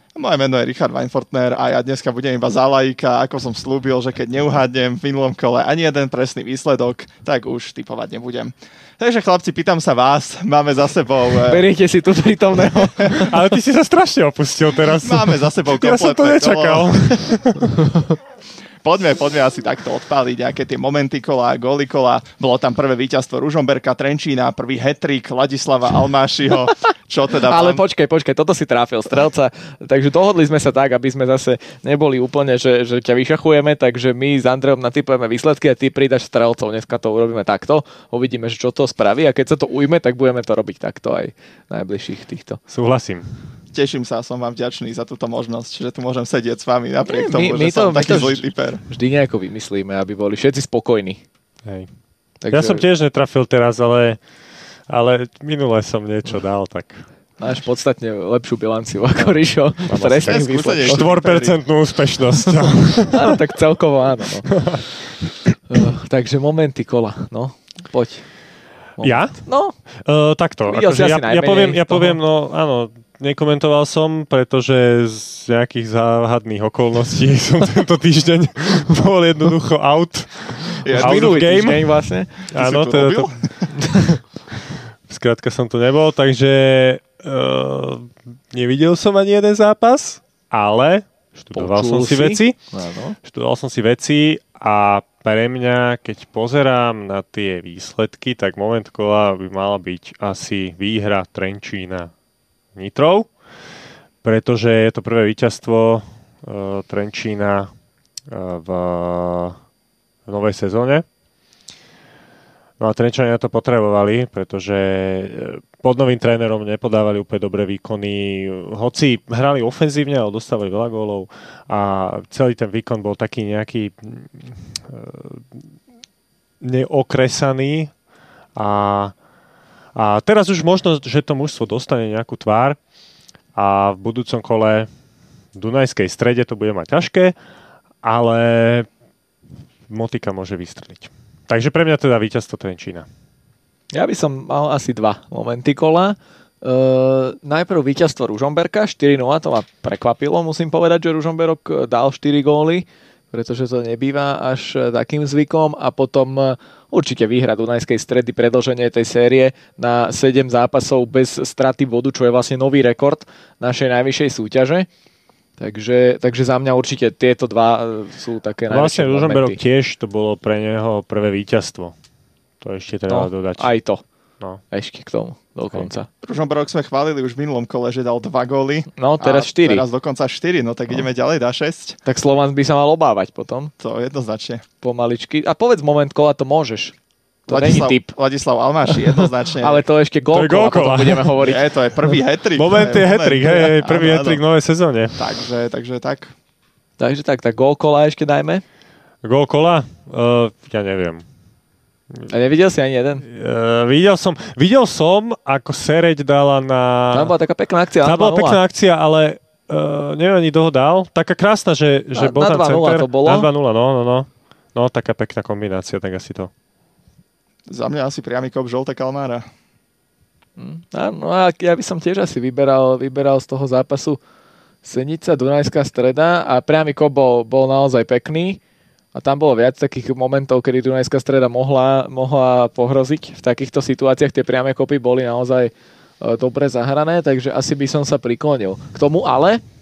Moje meno je Richard Weinfortner a ja dneska budem iba za laika, ako som slúbil, že keď neuhádnem v minulom kole ani jeden presný výsledok, tak už typovať nebudem. Takže chlapci, pýtam sa vás, máme za sebou... eh, Beriete si tu prítomného. Ale ty si sa strašne opustil teraz. Máme za sebou Ja som to kompletné nečakal. kolo. Poďme, poďme asi takto odpáliť nejaké tie momenty kola, góly kola. Bolo tam prvé víťazstvo Ružomberka Trenčína, prvý hetrik Ladislava Almášiho, čo teda... pán- Ale počkaj, počkaj, toto si tráfil strelca. Takže dohodli sme sa tak, aby sme zase neboli úplne, že, že ťa vyšachujeme, takže my s Andrejom natypujeme výsledky a ty pridaš strelcov. Dneska to urobíme takto, uvidíme, že čo to spraví a keď sa to ujme, tak budeme to robiť takto aj najbližších týchto. Súhlasím. Teším sa, som vám vďačný za túto možnosť, že tu môžem sedieť s vami napriek Nie, tomu, my- že my som to- my taký to zlý vž- typer. Vždy nejako vymyslíme, aby boli všetci spokojní. Hej. Takže Ja som tiež netrafil teraz, ale, ale minule som niečo dal, tak Máš podstatne lepšiu bilanciu ako No. Rišo. v asi trestných také skúsenejšie. výsledkoch. 4% úspešnosť. No. Áno, tak celkovo áno. No. Uh, takže momenty kola, no, poď. Ja? No, Uh, takto. Videl si asi ja, ja najmenej poviem, ja z toho. poviem, no áno, nekomentoval som, pretože z nejakých záhadných okolností som tento týždeň bol jednoducho out. Ja, Out of minulý game. týždeň vlastne. Áno, Áno, to, teda to, Skrátka som tu nebol, takže uh, nevidel som ani jeden zápas, ale študoval Počul som si, si? veci. Áno. Študoval som si veci a pre mňa, keď pozerám na tie výsledky, tak moment kola by mala byť asi výhra Trenčína Nitrov, pretože je to prvé víťazstvo uh, Trenčína uh, v, v novej sezóne. No a Trenčania to potrebovali, pretože eh, pod novým trénerom nepodávali úplne dobré výkony. Hoci hrali ofenzívne, ale dostávali veľa gólov a celý ten výkon bol taký nejaký mm, eh, neokresaný a, a teraz už možno, že to mužstvo dostane nejakú tvár a v budúcom kole v Dunajskej strede to bude mať ťažké, ale Motika môže vystreliť. Takže pre mňa teda víťazstvo Trenčína. Ja by som mal asi dva momenty kola. Uh, najprv víťazstvo Ružomberka 4-0, to ma prekvapilo, musím povedať, že Ružomberok eh, dal 4 góly, pretože to nebýva až eh, takým zvykom a potom eh, určite výhra Dunajskej stredy predlženie tej série na 7 zápasov bez straty bodu, čo je vlastne nový rekord našej najvyššej súťaže. Takže, takže za mňa určite tieto dva eh, sú také najväčšie Vlastne Ružomberok momenty. tiež to bolo pre neho prvé víťazstvo. To ešte treba No, dodať. Aj to. No. Ešte k tomu, dokonca. Ružomberok sme chválili už v minulom kole, že dal dva góly. No, teraz A 4. Teraz dokonca 4, no tak No. ideme ďalej, dá 6. Tak Slovan by sa mal obávať potom, To jednoznačne. pomaličky. A povedz moment kola, to môžeš. To není typ. Ladislav Almáši, jednoznačne. Ale to je ešte To gól je kola, gól potom kola. budeme hovoriť. je, to je prvý hetrik. Moment To je hetrik, hej, hej, prvý Áno, hetrik v áno. novej sezóne. Takže, takže tak. Takže tak, tak gól kola ešte dajme. Gól kola? Uh, ja neviem. A nevidel si ani jeden. Uh, videl, som, videl som, ako Sereď dala na... Tam bola taká pekná akcia. Tam na bola 2:0. pekná akcia, ale uh, neviem ani kto ho dal. Taká krásna, že, že Na- bol na tam 2:0 center. to bolo. Na 2-0, no, no, no. No, taká pekná kombinácia, tak asi to. Za mňa asi priamy kop Žolta Kalmára. Hm. A, no a ja by som tiež asi vyberal, vyberal z toho zápasu Senica, Dunajská streda a priamy kop bol, bol naozaj pekný. A tam bolo viac takých momentov, kedy Dunajská streda mohla, mohla pohroziť. V takýchto situáciách tie priame kopy boli naozaj e, dobre zahrané, takže asi by som sa priklonil. K tomu ale,